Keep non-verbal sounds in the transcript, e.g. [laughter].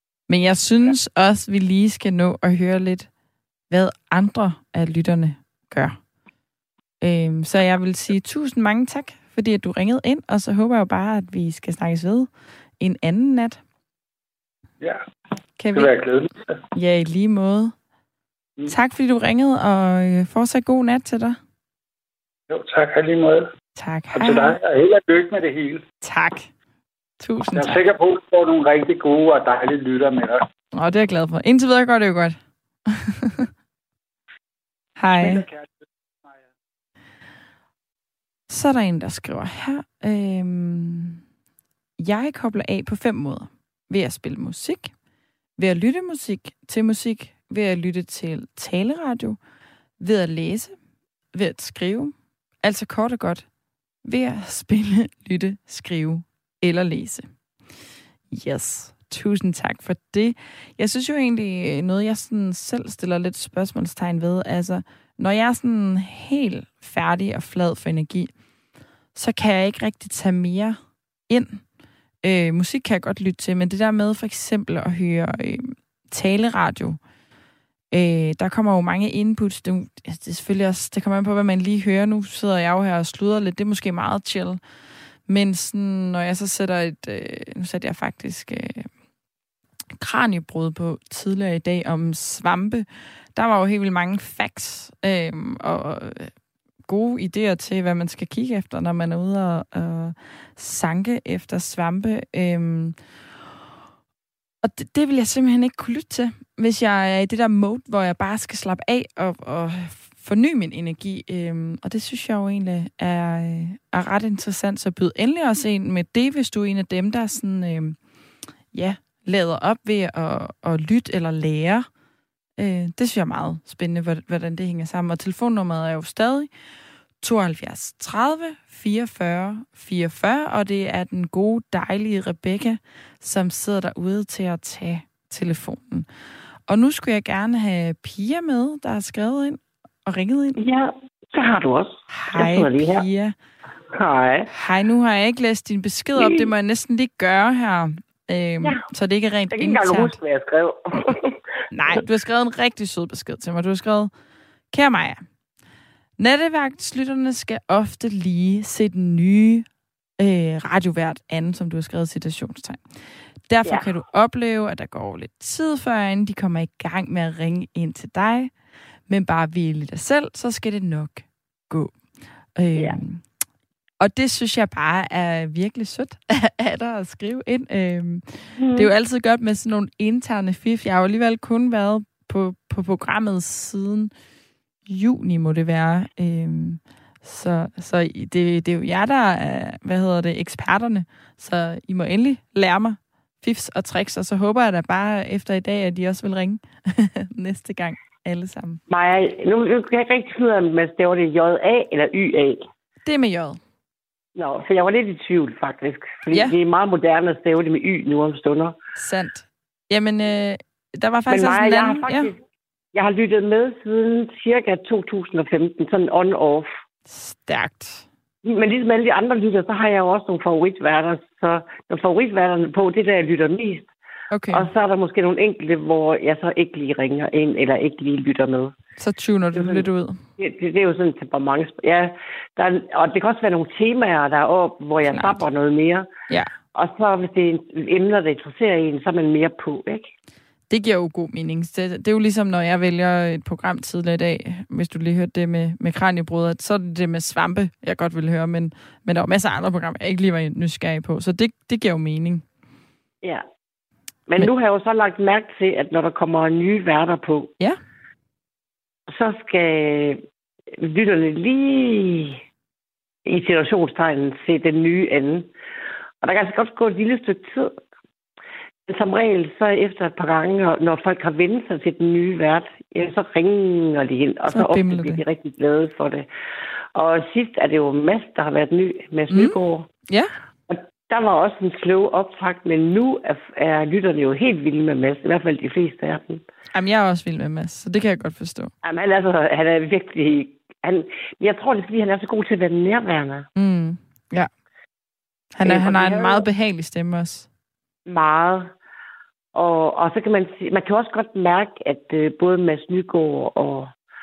Men jeg synes ja. også, vi lige skal nå at høre lidt, hvad andre af lytterne gør. Øhm, så jeg vil sige tusind mange tak, fordi at du ringede ind, og så håber jeg jo bare, at vi skal snakkes ved en anden nat. Ja, kan det vi... være glædeligt. Ja, i lige måde. Mm. Tak, fordi du ringede, og øh, fortsat god nat til dig. Jo, tak. Hej lige måde. Tak. Og til dig. Og held og lykke med det hele. Tak. Tusind jeg er tak. sikker på, at du får nogle rigtig gode og dejlige lytter med dig. Åh, det er jeg glad for. Indtil videre går det jo godt. [laughs] Hej. Så er der en, der skriver her. Øhm, jeg kobler af på fem måder. Ved at spille musik, ved at lytte musik til musik, ved at lytte til taleradio, ved at læse, ved at skrive. Altså kort og godt, ved at spille, [laughs] lytte, skrive eller læse. Yes. Tusind tak for det. Jeg synes jo egentlig øh, noget, jeg sådan selv stiller lidt spørgsmålstegn ved. Altså, når jeg er sådan helt færdig og flad for energi, så kan jeg ikke rigtig tage mere ind. Øh, musik kan jeg godt lytte til, men det der med for eksempel at høre øh, taleradio, øh, der kommer jo mange inputs. Det, det er selvfølgelig også, det kommer an på, hvad man lige hører. Nu sidder jeg jo her og sluder lidt. Det er måske meget chill. Men sådan, når jeg så sætter et... Øh, nu sætter jeg faktisk øh, kraniebrud på tidligere i dag om svampe. Der var jo helt vildt mange facts øhm, øh, og gode idéer til, hvad man skal kigge efter, når man er ude og, og sanke efter svampe. Øh, og det, det vil jeg simpelthen ikke kunne lytte til, hvis jeg er i det der mode, hvor jeg bare skal slappe af og, og forny min energi. Øhm, og det synes jeg jo egentlig er, øh, er ret interessant. Så byd endelig også ind med det, hvis du er en af dem, der sådan, øhm, ja, lader op ved at, at lytte eller lære. Øh, det synes jeg er meget spændende, hvordan det hænger sammen. Og telefonnummeret er jo stadig 72 30 44 44, og det er den gode, dejlige Rebecca, som sidder derude til at tage telefonen. Og nu skulle jeg gerne have Pia med, der har skrevet ind og ringet ind. Ja, det har du også. Hej, Pia. Hej. Hej, nu har jeg ikke læst din besked op. Det må jeg næsten lige gøre her. Øhm, ja. Så det ikke er rent Jeg kan ikke engang huske, hvad jeg skrev. [laughs] Nej, du har skrevet en rigtig sød besked til mig. Du har skrevet, kære Maja, nattevagtslytterne skal ofte lige se den nye øh, radiovært anden, som du har skrevet citationstegn. Derfor ja. kan du opleve, at der går lidt tid før, inden de kommer i gang med at ringe ind til dig. Men bare hvile dig selv, så skal det nok gå. Øh, ja. Og det synes jeg bare er virkelig sødt [laughs] af dig at skrive ind. Øhm, mm. Det er jo altid godt med sådan nogle interne fif. Jeg har jo alligevel kun været på, på programmet siden juni, må det være. Øhm, så så det, det er jo jer, der er, hvad hedder det, eksperterne. Så I må endelig lære mig fifs og tricks, og så håber jeg da bare efter i dag, at de også vil ringe [laughs] næste gang, alle sammen. Maja, nu, nu kan jeg ikke rigtig finde ud af, om man staver det J-A eller Y-A. Det er med J. Nå, for jeg var lidt i tvivl, faktisk. Fordi Ja. ja. det er meget moderne at stave det med Y nu om stunder. Sandt. Jamen, øh, der var Men faktisk også Maja, en jeg har anden... faktisk... Jeg har lyttet med siden cirka 2015, sådan on-off. Stærkt. Men ligesom alle de andre lytter, så har jeg jo også nogle favoritværter. Så når favoritværterne på, det er der, jeg lytter mest. Okay, Og så er der måske nogle enkelte, hvor jeg så ikke lige ringer ind, eller ikke lige lytter med. Så tuner du det lidt ud. Det, det, det er jo sådan et temperament. Ja, der er, og det kan også være nogle temaer, der er op, hvor jeg tapper noget mere. Ja, Og så hvis det er emner, der interesserer en, så er man mere på, ikke? det giver jo god mening. Det, det er jo ligesom, når jeg vælger et program tidligere i dag, hvis du lige hørte det med, med Kranjebrødre, så er det det med svampe, jeg godt vil høre, men, men der er jo masser af andre programmer, jeg ikke lige var nysgerrig på, så det, det giver jo mening. Ja. Men, Men- nu har jeg jo så lagt mærke til, at når der kommer nye værter på, Ja. Så skal lytterne lige i situationstegnen se den nye anden. Og der kan altså godt gå et lille stykke tid. Men som regel, så efter et par gange, når folk har vendt sig til den nye vært, ja, så ringer de ind, og Så så, ofte bliver det. de rigtig glade for det. Og sidst er det jo Mads, der har været ny, Mads Mm. Nygaard. Ja, der var også en slow optakt, men nu er, er lytterne jo helt vilde med Mads, i hvert fald de fleste af dem. Jamen, jeg er også vild med Mads, så det kan jeg godt forstå. Jamen, han, er så, han er virkelig... Han, jeg tror, det er, fordi han er så god til at være nærværende. Mm, ja. Han, er, Øh, han har en meget behagelig stemme også. Meget. Og, og så kan man sige, man kan også godt mærke, at øh, både Mads Nygaard og